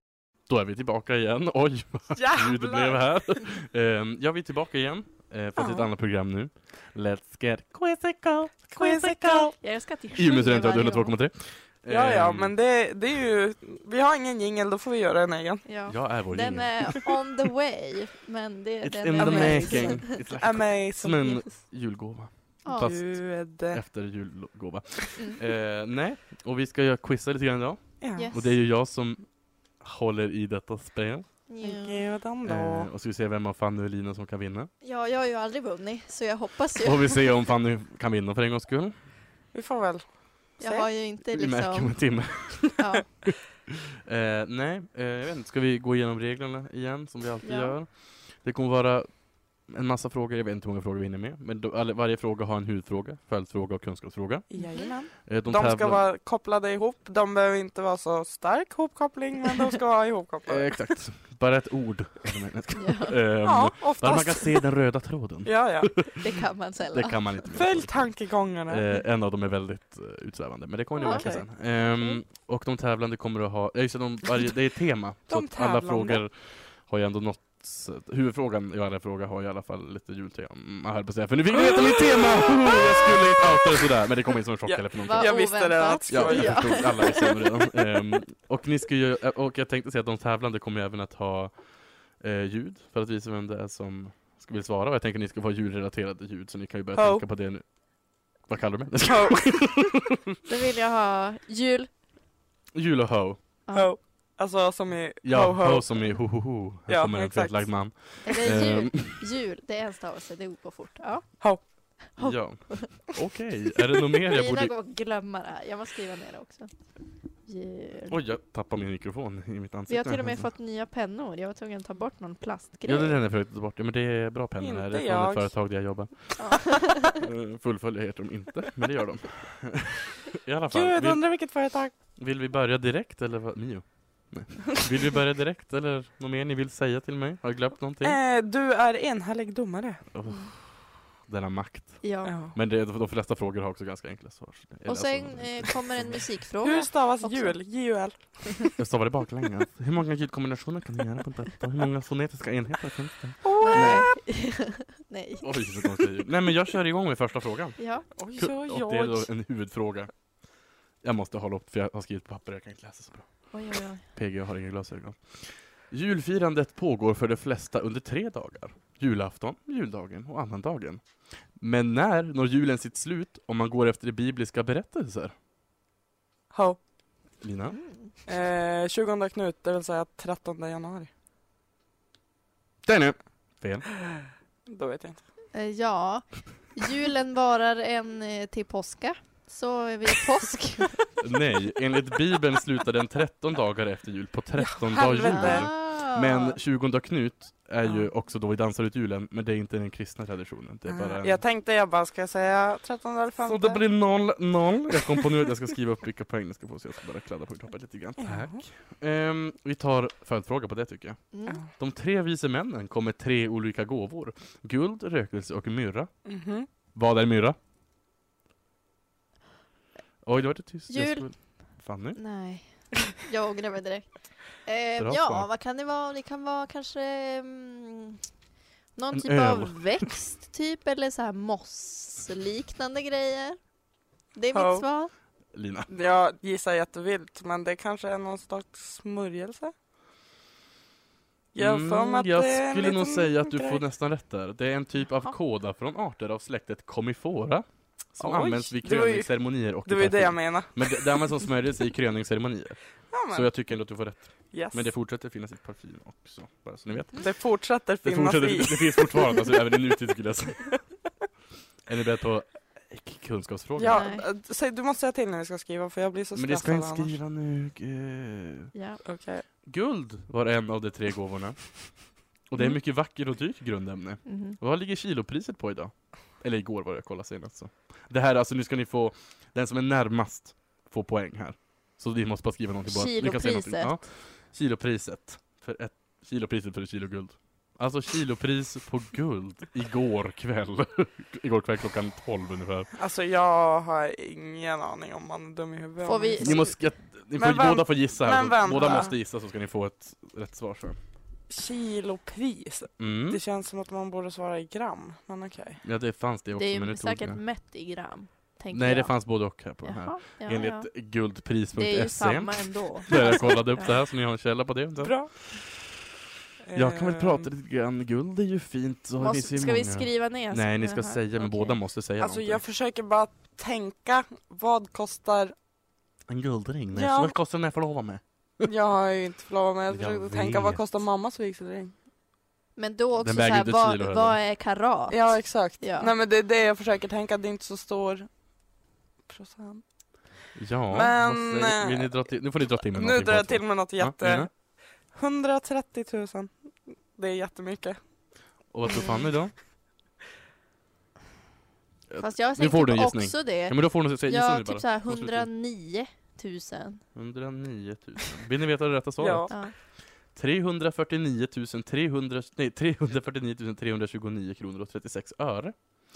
Då är vi tillbaka igen. Oj, vad ljudet blev här. Ehm, ja, vi är tillbaka igen. eh, fast i ett Ja. annat program nu. Let's get quizzical, quizzical. Jag ska till I och med studentradio 102,3. Ja, ja, Ehm, men det, det är ju... Vi har ingen jingel, då får vi göra en egen. Ja. Jag är vår Den jingel. är on the way, men det, It's den in är the amazing. making. It's like som Amazing. en julgåva. Ja. Fast Gud. efter julgåva. Mm. Eh, nej, och vi ska göra quizza lite grann idag. Ja. Yes. Och det är ju jag som håller i detta spel. Ja. Gud ändå. Eh, och ska vi se vem av Fanny och Lina som kan vinna. ja, jag har ju aldrig vunnit, så jag hoppas ju. Och vi ser om Fanny kan vinna för en gångs skull. Vi får väl se. Jag har ju inte Vi märker om liksom... en timme. Ja. Eh, nej, eh, jag vet inte. Ska vi gå igenom reglerna igen som vi alltid Ja. gör? Det kommer vara en massa frågor. Jag vet inte hur många frågor vi hinner med. Men då, alla- varje fråga har en huvudfråga, följdfråga och kunskapsfråga. Jajamän. Eh, de De ska tävlar- vara kopplade ihop. De behöver inte vara så stark hopkoppling, men de ska vara Eh, ihopkopplade. exakt. Bara ett ord. Ja, Ehm, Ja, Där man kan oftast. se den röda tråden. Ja, ja. det kan man Det sällan. kan man inte. Följ tankegångarna. Eh, en av dem är väldigt eh, utsvävande, men det kommer ni Ja, märka Ah, okej. sen. Ehm, och de tävlande kommer att ha, ja, just det, de, varje, det är ett tema. så De att alla tävlande. frågor har ju ändå något, s- huvudfrågan i alla fråga har i alla fall lite jultema, Mm, jag höll på att säga, för nu fick ni veta mitt tema! Jag skulle inte outa det sådär, men det kom in som en chock Ja. eller för någonting. Vad Jag visste det oväntat. att- Ja, jag Ja. förstod, alla visste det redan. Ehm, och, ni ska ju, eh, och jag tänkte säga att de tävlande kommer ju även att ha eh, ljud, för att visa vem det är som ska vill svara. Och jag tänker att ni ska få julrelaterade ljud, så ni kan ju börja Ho. tänka på det nu. Vad kallar du mig? Ho, Då vill jag ha jul. Jul och ho. ho. Alltså som i Ja, ho, ho, ho. som i ho, ho, ho. Här Ja, kommer en exakt. fetlagd man. Eller Ehm. jul. Jul, det är en stavelse, det är på fort. Ja. Ho. Ja. Okej, är det något mer jag Lina borde... går och glömma det här. Jag måste skriva ner det också. Jul. Oj, jag tappade min mikrofon i mitt ansikte. Vi har till och med fått nya pennor. Jag var tvungen att ta bort någon plastgrej. Ja, det är den jag försökte ta bort. Ja, men det är bra pennor här. Inte Det är från jag. ett företag där jag jobbar. Ja. Eh, Fullföljer heter de inte, men det gör de. I alla fall, Gud, vill, undrar vilket företag. vill vi börja direkt eller vad? Mio? Nej. Vill vi börja direkt eller något mer ni vill säga till mig? Har jag glömt någonting? Eh, du är enhällig domare. Denna makt. ja. Ja. Men det, de flesta frågor har också ganska enkla svar. så det- eller Och sen alltså- eh, kommer en musikfråga. Hur stavas också. jul? J-U-L. Jag stavar det baklänges. Hur många ljudkombinationer kan ni göra på detta? Hur många fonetiska enheter finns det? Nej. Nej. Oj, så konstigt ljud. Nej men jag kör igång med första frågan. Ja. Oj, Ku- oj, Och det är oj. då en huvudfråga. Jag måste hålla upp för jag har skrivit på papper, jag kan inte läsa så bra. Oj, oj, oj. PG har inga glasögon. Julfirandet pågår för de flesta under tre dagar. Julafton, juldagen och annandagen. Men när når julen sitt slut om man går efter de bibliska berättelser? Ho. Lina? Mm. Eh, 20 Knut, det vill säga 13 januari. Där nu! Fel. Då vet jag inte. Eh, ja. Julen varar en eh, till påska. Så är vi i påsk. Nej, enligt Bibeln slutar den 13 dagar efter jul på 13 Ja, dag jul. helvete. Ah. Men 20 Knut är ju Ja. också då vi dansar ut julen, men det är inte den kristna traditionen. Det är bara Eh, en... Jag tänkte jag bara, ska jag säga 13 eller 15? Så det blir 0-0. Jag kom på nu att jag ska skriva upp vilka poäng ni ska få, så jag ska bara kladda på papper lite grann. Ja. Tack. Ehm, vi tar följdfråga på det tycker jag. Mm. De tre vise männen kom med tre olika gåvor. Guld, rökelse och myrra. Mhm. Vad är myrra? Oj, då var det tyst. Jag Jul. skulle- Fanny? Nej. Jag ångrar mig direkt. Eh, Bra ja, svar. vad kan det vara? Det kan vara kanske mm, någon En typ öl. av växt, typ, eller så här mossliknande grejer. Det är mitt Ja. svar. Lina? Jag gissar jättevilt, men det kanske är någon slags smörjelse? Jag har för mig Mm, att jag det är en skulle nog liten säga att du grej. får nästan rätt där. Det är en typ av Jaha. kåda från arter av släktet Comifora som Oj, används vid det var ju- kröningsceremonier och i Det var ju det parfym. jag menade. Men det, det används som smörjelse i kröningsceremonier. Ja, men, Så jag tycker ändå att du får rätt. yes. Men men det det, fortsätter finnas i parfym också, bara så ni vet. fortsätter Det, finnas fortsätter, i. det finns fortfarande, alltså, även i nutid skulle jag säga. Är ni beredda på kunskapsfrågan? Ja, Nej. eh, säg, du måste säga till när vi ska skriva, för jag blir så Men det ska stressad jag inte annars. skriva nu. gud. Ja. Okej. Guld var en av de tre gåvorna. Och det är Mm. mycket vacker och dyrt grundämne. Mhm. Vad ligger kilopriset på idag? Eller igår var det jag kollade senast. Så. Det här alltså, nu ska ni få, den som är närmast får poäng här. Så ni måste bara skriva någonting. Bara, ni kan säga någonting. Kilopriset. Ja. Kilopriset. För ett, kilopriset för ett kilo guld. Alltså kilopris på guld igår kväll. igår kväll klockan 12 ungefär. Alltså jag har ingen aning om man är dum i huvudet. Får vi- Ni, måste, ni Men får, vänt- båda får gissa men här. så, vänta. båda måste gissa så ska ni få ett rätt svar sen. Kilopris? Mm. Det känns som att man borde svara i gram, men okej. Ja, det fanns det också, Det är men ju nu tog säkert jag. mätt i gram. Tänker Nej, det jag. fanns både och här på den här. Jaha, ja, Enligt ja. guldpris.se. Det är ju samma ändå. Där jag kollade upp det här, så ni har en källa på det. Bra. Jag kan väl Ehm, prata lite grann, guld är ju fint. Så det finns Måste, ju ska vi många. skriva ner? Nej, ni ska den här? säga, men Okej. båda måste säga Alltså jag någonting. försöker bara tänka, vad kostar... En guldring, nej, Ja. så vad kostar den jag förlovar mig? Jag har ju inte förlovat mig, jag Jag försökte tänka vad vet. kostar mammas vigselring? Men då också Den så väger här, inte ett vad, kilo heller. vad är karat? Ja exakt. Ja. Nej men det är det jag försöker tänka, det är inte så stor procent. Ja, Men, vad säger- vill ni dra till, nu får ni dra till med Nu någonting drar jag bara så. till med något Ja, jätte... gärna. 130 000. Det är jättemycket. Och vad tror Fanny då? Fast jag Nu får du tänkte en gissning. också Ja, det. men då får hon säga gissa nu Ja, bara. typ såhär Vad skulle du 109 000. 109 000. Vill ni veta det rätta svaret? Ja. Ja. 349 300, nej, 349 329 kronor och 36 öre.